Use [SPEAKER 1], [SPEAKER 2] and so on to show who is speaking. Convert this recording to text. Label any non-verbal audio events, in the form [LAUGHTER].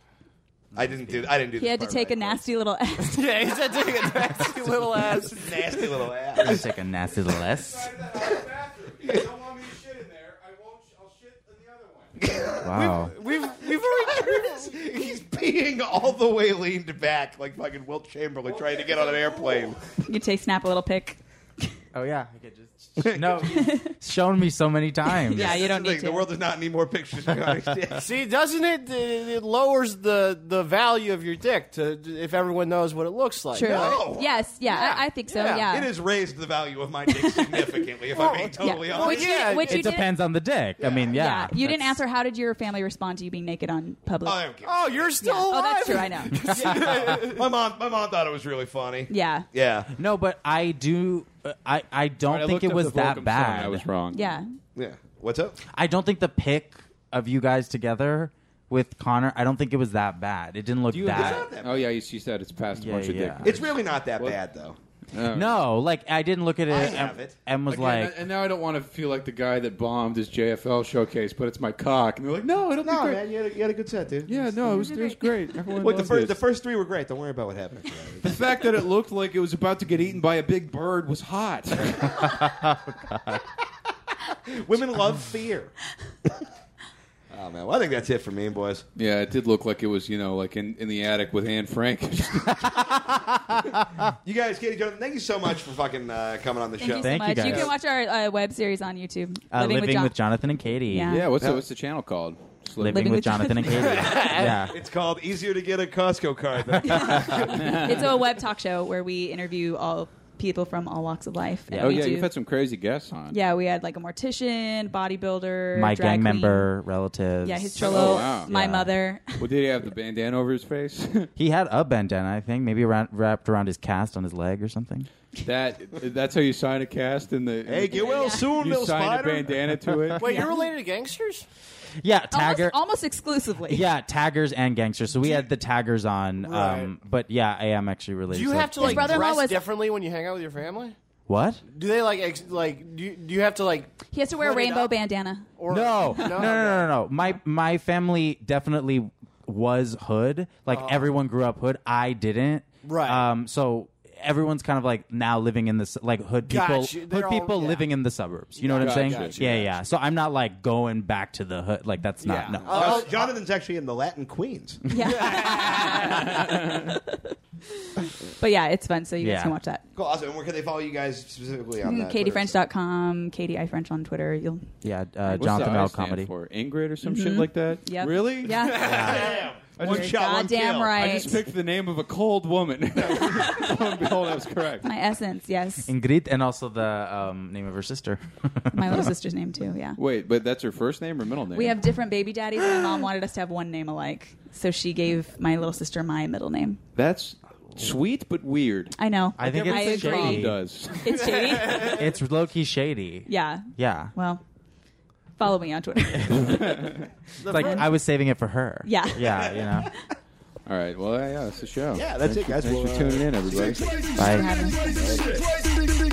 [SPEAKER 1] I didn't do. I didn't do.
[SPEAKER 2] He
[SPEAKER 1] this
[SPEAKER 2] had to
[SPEAKER 1] part
[SPEAKER 2] take
[SPEAKER 1] right.
[SPEAKER 2] a nasty little [LAUGHS] ass.
[SPEAKER 3] [LAUGHS] Yeah, he's a dick- a nasty little ass.
[SPEAKER 1] nasty
[SPEAKER 2] [LAUGHS]
[SPEAKER 1] little ass.
[SPEAKER 4] It's like a nasty
[SPEAKER 5] [LAUGHS]
[SPEAKER 4] little S.
[SPEAKER 1] [LAUGHS]
[SPEAKER 5] [LAUGHS]
[SPEAKER 4] Wow.
[SPEAKER 3] We've we've [LAUGHS] already
[SPEAKER 1] He's peeing all the way leaned back, like fucking Wilt Chamberlain trying to get on an airplane.
[SPEAKER 2] you take snap a
[SPEAKER 1] [LAUGHS]
[SPEAKER 2] little pic.
[SPEAKER 4] Oh yeah, I could just
[SPEAKER 2] [LAUGHS]
[SPEAKER 4] no. he's Shown me so many times.
[SPEAKER 2] Yeah, Ah, you don't
[SPEAKER 1] the,
[SPEAKER 2] need
[SPEAKER 1] thing, the
[SPEAKER 2] to.
[SPEAKER 1] world does not need more pictures.
[SPEAKER 2] [LAUGHS]
[SPEAKER 1] regarding dicks.
[SPEAKER 3] see, doesn't it? It it lowers the the value of your dick to if everyone knows what it looks like.
[SPEAKER 2] True.
[SPEAKER 3] right?
[SPEAKER 1] No.
[SPEAKER 2] Yes. Yeah.
[SPEAKER 3] Yeah.
[SPEAKER 2] I, I think so.
[SPEAKER 3] Yeah.
[SPEAKER 2] Yeah.
[SPEAKER 1] oh.
[SPEAKER 2] Oh,
[SPEAKER 1] it has raised the value of my dick significantly. If I'm being totally
[SPEAKER 2] Yeah.
[SPEAKER 1] honest,
[SPEAKER 2] Which,
[SPEAKER 3] Yeah,
[SPEAKER 2] you, which
[SPEAKER 4] it
[SPEAKER 2] you
[SPEAKER 4] depends on the dick. I mean,
[SPEAKER 2] Did,
[SPEAKER 4] yeah.
[SPEAKER 2] You didn't
[SPEAKER 4] That's-
[SPEAKER 2] answer. How did your family respond to you being naked on public?
[SPEAKER 1] I don't care.
[SPEAKER 3] Oh, you're still
[SPEAKER 2] Yeah. Oh,
[SPEAKER 3] alive.
[SPEAKER 2] that's true. I know.
[SPEAKER 1] [LAUGHS] my mom, my mom thought it was really funny.
[SPEAKER 2] Yeah.
[SPEAKER 1] Yeah,
[SPEAKER 4] No, but I do. uh, I I don't
[SPEAKER 5] All right, I
[SPEAKER 4] think
[SPEAKER 5] looked
[SPEAKER 4] it
[SPEAKER 5] up
[SPEAKER 4] was
[SPEAKER 5] the Volcom
[SPEAKER 4] that
[SPEAKER 5] song.
[SPEAKER 4] bad.
[SPEAKER 5] I was wrong.
[SPEAKER 2] Yeah.
[SPEAKER 1] yeah. What's up?
[SPEAKER 4] I don't think the pick of you guys together with Connor. I don't think it was that bad. It didn't look bad.
[SPEAKER 5] Oh yeah, you, you said it's past a
[SPEAKER 4] Yeah,
[SPEAKER 5] bunch of
[SPEAKER 4] yeah.
[SPEAKER 5] dick.
[SPEAKER 1] It's really not that bad though.
[SPEAKER 4] No, like I didn't look at it.
[SPEAKER 1] I
[SPEAKER 4] and,
[SPEAKER 1] have it.
[SPEAKER 4] and was
[SPEAKER 5] Again,
[SPEAKER 4] like,
[SPEAKER 5] and now I don't want to feel like the guy that bombed his JFL showcase, but it's my cock, and they're like, "No, it'll be great."
[SPEAKER 1] you had, a, you had a good set, dude.
[SPEAKER 5] Yeah, no, it was, it was great. Everyone
[SPEAKER 1] Look, the
[SPEAKER 5] loved
[SPEAKER 1] first,
[SPEAKER 5] it.
[SPEAKER 1] the first three were great. Don't worry about what
[SPEAKER 2] [LAUGHS]
[SPEAKER 1] happened.
[SPEAKER 5] The fact that it looked like it was about to get eaten by a big bird was hot.
[SPEAKER 1] Women love
[SPEAKER 2] [LAUGHS]
[SPEAKER 1] fear. [LAUGHS] oh man, well I think that's it for me, boys.
[SPEAKER 5] yeah, it did look like it was, you know, like in, in the attic with Anne Frank.
[SPEAKER 1] You guys, Katie, Jonathan, thank you so much for fucking uh, coming on the
[SPEAKER 2] Thank
[SPEAKER 1] show.
[SPEAKER 2] you so
[SPEAKER 4] Thank you
[SPEAKER 2] much.
[SPEAKER 4] guys.
[SPEAKER 2] can watch our uh, web series on YouTube.
[SPEAKER 4] uh, living, with,
[SPEAKER 2] John-
[SPEAKER 4] Jonathan and Katie.
[SPEAKER 5] [LAUGHS]
[SPEAKER 2] Yeah.
[SPEAKER 5] yeah, what's the, what's the channel called? Just
[SPEAKER 4] Living,
[SPEAKER 5] look-
[SPEAKER 4] with, Jonathan
[SPEAKER 2] [LAUGHS]
[SPEAKER 4] and Katie. yeah.
[SPEAKER 1] It's called easier to get a Costco card.
[SPEAKER 5] [LAUGHS]
[SPEAKER 1] than-
[SPEAKER 2] it's a web talk show where we interview all people from all walks of life. And
[SPEAKER 4] Yeah.
[SPEAKER 5] Oh
[SPEAKER 2] we
[SPEAKER 5] yeah,
[SPEAKER 2] do-
[SPEAKER 5] you've had some crazy guests on.
[SPEAKER 2] Yeah, we had like a mortician, bodybuilder,
[SPEAKER 4] My
[SPEAKER 2] drag
[SPEAKER 4] gang
[SPEAKER 2] queen.
[SPEAKER 4] member, relatives.
[SPEAKER 2] Yeah, his cholo,
[SPEAKER 5] Oh, wow.
[SPEAKER 2] my
[SPEAKER 4] Yeah. [LAUGHS]
[SPEAKER 2] mother.
[SPEAKER 5] Well, did he have the bandana over his face? [LAUGHS]
[SPEAKER 4] He had a bandana, I think, maybe around, wrapped around his cast on his leg or something.
[SPEAKER 5] that that's how you sign a cast in the. in
[SPEAKER 1] hey,
[SPEAKER 5] the-
[SPEAKER 1] get well soon,
[SPEAKER 5] you
[SPEAKER 1] little
[SPEAKER 5] sign
[SPEAKER 1] spider.
[SPEAKER 5] a bandana
[SPEAKER 1] [LAUGHS]
[SPEAKER 5] to it.
[SPEAKER 3] Wait, you're related to gangsters?
[SPEAKER 4] Yeah,
[SPEAKER 2] Almost,
[SPEAKER 4] Tagger.
[SPEAKER 2] almost exclusively.
[SPEAKER 4] Yeah, taggers and gangsters. So we had the taggers on. Um,
[SPEAKER 3] Right.
[SPEAKER 4] but yeah, I am actually related.
[SPEAKER 3] Do you
[SPEAKER 4] to
[SPEAKER 3] have to like
[SPEAKER 2] brother-in-law
[SPEAKER 3] dress
[SPEAKER 2] was-
[SPEAKER 3] differently when you hang out with your family?
[SPEAKER 4] what?
[SPEAKER 3] Do they like ex- like do you, do you have to like
[SPEAKER 2] He has to wear a
[SPEAKER 3] Put it
[SPEAKER 2] rainbow
[SPEAKER 3] up.
[SPEAKER 2] bandana.
[SPEAKER 1] [LAUGHS]
[SPEAKER 3] or
[SPEAKER 4] No, [LAUGHS] no, no, no, no, no. My my family definitely was hood. Like
[SPEAKER 5] Uh-huh.
[SPEAKER 4] everyone grew up hood. I didn't.
[SPEAKER 3] Right.
[SPEAKER 4] Um. So everyone's kind of like now living in this like hood people.
[SPEAKER 3] Gotcha.
[SPEAKER 4] Hood
[SPEAKER 3] They're all-
[SPEAKER 4] people
[SPEAKER 3] yeah.
[SPEAKER 4] living in the suburbs. You know what I'm
[SPEAKER 5] Gotcha,
[SPEAKER 4] saying?
[SPEAKER 5] gotcha,
[SPEAKER 4] yeah,
[SPEAKER 5] gotcha.
[SPEAKER 4] yeah. So I'm not like going back to the hood. Like that's not
[SPEAKER 3] Yeah.
[SPEAKER 4] no.
[SPEAKER 3] Oh,
[SPEAKER 1] Uh, Jonathan's actually in the Latin
[SPEAKER 5] [LAUGHS]
[SPEAKER 1] Queens. [LAUGHS]
[SPEAKER 2] Yeah. but yeah, it's fun, so you
[SPEAKER 4] Yeah.
[SPEAKER 2] guys can watch that.
[SPEAKER 1] cool. Awesome. And where can they follow you guys specifically
[SPEAKER 2] Mm,
[SPEAKER 1] on that? Twitter stuff?
[SPEAKER 2] KatieFrench.com, Katie I French on
[SPEAKER 1] [LAUGHS]
[SPEAKER 2] Twitter. You'll
[SPEAKER 4] Yeah. Uh,
[SPEAKER 5] What's
[SPEAKER 4] Jonathan
[SPEAKER 5] the I
[SPEAKER 4] Bell
[SPEAKER 5] stand
[SPEAKER 4] comedy.
[SPEAKER 5] for Ingrid or some shit like that.
[SPEAKER 2] Yep.
[SPEAKER 5] Really?
[SPEAKER 2] Yeah.
[SPEAKER 1] One
[SPEAKER 2] You're
[SPEAKER 1] shot, one
[SPEAKER 2] goddamn
[SPEAKER 1] kill.
[SPEAKER 2] right.
[SPEAKER 5] I just picked the name of a cold woman. [LAUGHS] Lo and behold, I was correct.
[SPEAKER 2] My essence, yes.
[SPEAKER 4] Ingrid and also the um, name of her sister. [LAUGHS]
[SPEAKER 2] My little sister's name too, yeah.
[SPEAKER 5] Wait, but that's her first name or middle name?
[SPEAKER 2] We have different baby daddies, and my mom wanted us to have one name alike. So she gave my little sister my middle name.
[SPEAKER 5] that's sweet but weird.
[SPEAKER 2] I know.
[SPEAKER 4] I think
[SPEAKER 2] I
[SPEAKER 4] it's
[SPEAKER 2] agree.
[SPEAKER 5] Mom
[SPEAKER 4] shady.
[SPEAKER 5] does.
[SPEAKER 2] It's [LAUGHS] shady.
[SPEAKER 4] it's low key shady.
[SPEAKER 2] yeah.
[SPEAKER 4] Yeah.
[SPEAKER 2] Well, follow me on Twitter. [LAUGHS]
[SPEAKER 4] like I was saving it for her.
[SPEAKER 2] Yeah.
[SPEAKER 4] Yeah, you know.
[SPEAKER 5] All right. Well, yeah, that's the show.
[SPEAKER 1] Yeah, that's it, guys.
[SPEAKER 5] Thanks
[SPEAKER 1] We'll,
[SPEAKER 5] for
[SPEAKER 1] uh,
[SPEAKER 5] tuning in, everybody.
[SPEAKER 4] Bye.